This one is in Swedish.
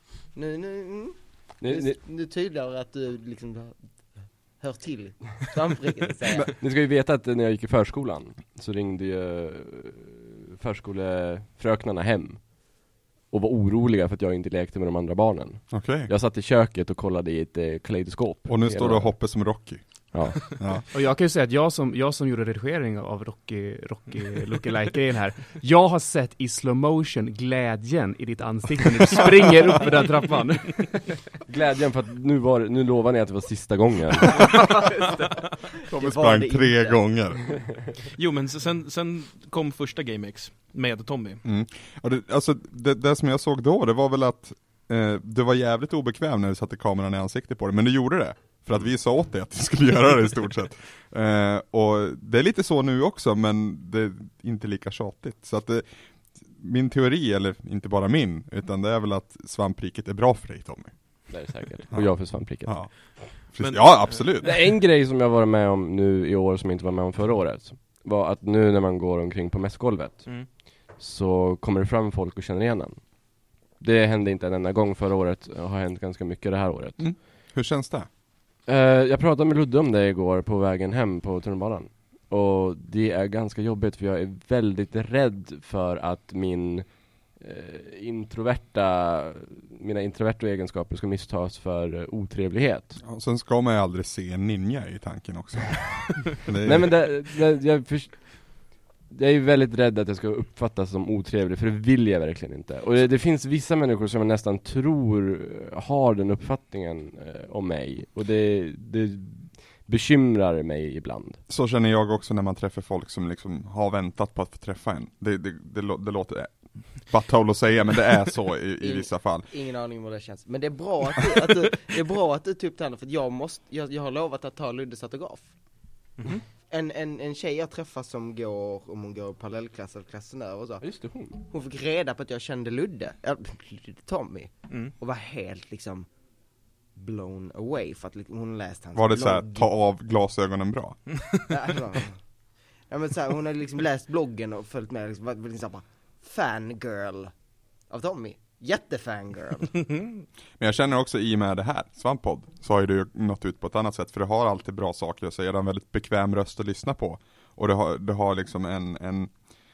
Nu, nu, mm, Ni, nu, ni, nu tydligare att du liksom hör till svampriket säger jag. ni ska ju veta att när jag gick i förskolan så ringde ju eh, förskolefröknarna hem och var oroliga för att jag inte lekte med de andra barnen. Okej. Jag satt i köket och kollade i ett eh, kaleidoskop. Och nu Hela- står du och hoppar som Rocky. Ja. Ja. Och jag kan ju säga att jag som, jag som gjorde redigering av Rocky, Rocky Lookalike-grejen här, jag har sett i slow motion glädjen i ditt ansikte när du springer upp för den trappan. Glädjen för att nu var nu lovar ni att det var sista Tommy gången. Det var sprang det tre inte. gånger. Jo men s- sen, sen kom första GameX med Tommy. Mm. Och det, alltså det, det som jag såg då, det var väl att eh, du var jävligt obekväm när du satte kameran i ansiktet på dig, men du gjorde det. För att vi sa åt dig att du skulle göra det i stort sett. Eh, och det är lite så nu också, men det är inte lika tjatigt. Så att det, min teori, eller inte bara min, utan det är väl att svampriket är bra för dig Tommy. Det är säkert. Och jag för svampriket. Ja, Precis. Men- ja absolut. Det är en grej som jag varit med om nu i år som jag inte var med om förra året Var att nu när man går omkring på mässgolvet Mm. Så kommer det fram folk och känner igen en Det hände inte en enda gång förra året, det har hänt ganska mycket det här året Mm. Hur känns det? Eh, Jag pratade med Ludde om det igår på vägen hem på tunnelbanan Och det är ganska jobbigt för jag är väldigt rädd för att min eh, introverta, mina introverta egenskaper ska misstas för eh, otrevlighet Ja, sen ska man ju aldrig se en ninja i tanken också. Det är- Nej men det, det, jag, förs- jag är ju väldigt rädd att jag ska uppfattas som otrevlig, för det vill jag verkligen inte. Och det, det finns vissa människor som jag nästan tror eh, har den uppfattningen eh, om mig, och det, det bekymrar mig ibland. Så känner jag också när man träffar folk som liksom har väntat på att få träffa en. Det, det, det, lå- det låter battle att säga, men det är så i, i vissa fall. Ingen aning om hur det känns, men det är bra att du, att du, det är bra att du tog upp det här nu, för att jag måste, jag, jag har lovat att ta Luddes autograf Mm-hmm. en, en, en tjej jag träffar som går, om hon går i parallellklass eller klassen över och så Just det, hon. Hon fick reda på att jag kände Ludde, äh, Ludde Tommy, Mm. och var helt liksom blown away för att liksom, hon läste hans Var det så här, blogg. ta av glasögonen bra? Nej, det var- Ja men så här, hon hade liksom läst bloggen och följt med liksom, var liksom så här, bara, fangirl av Tommy, jättefangirl Men jag känner också i och med det här, Svamppodd, så har ju du nått ut på ett annat sätt, för det har alltid bra saker att säga, det har en väldigt bekväm röst att lyssna på. Och det har, det har liksom en, en,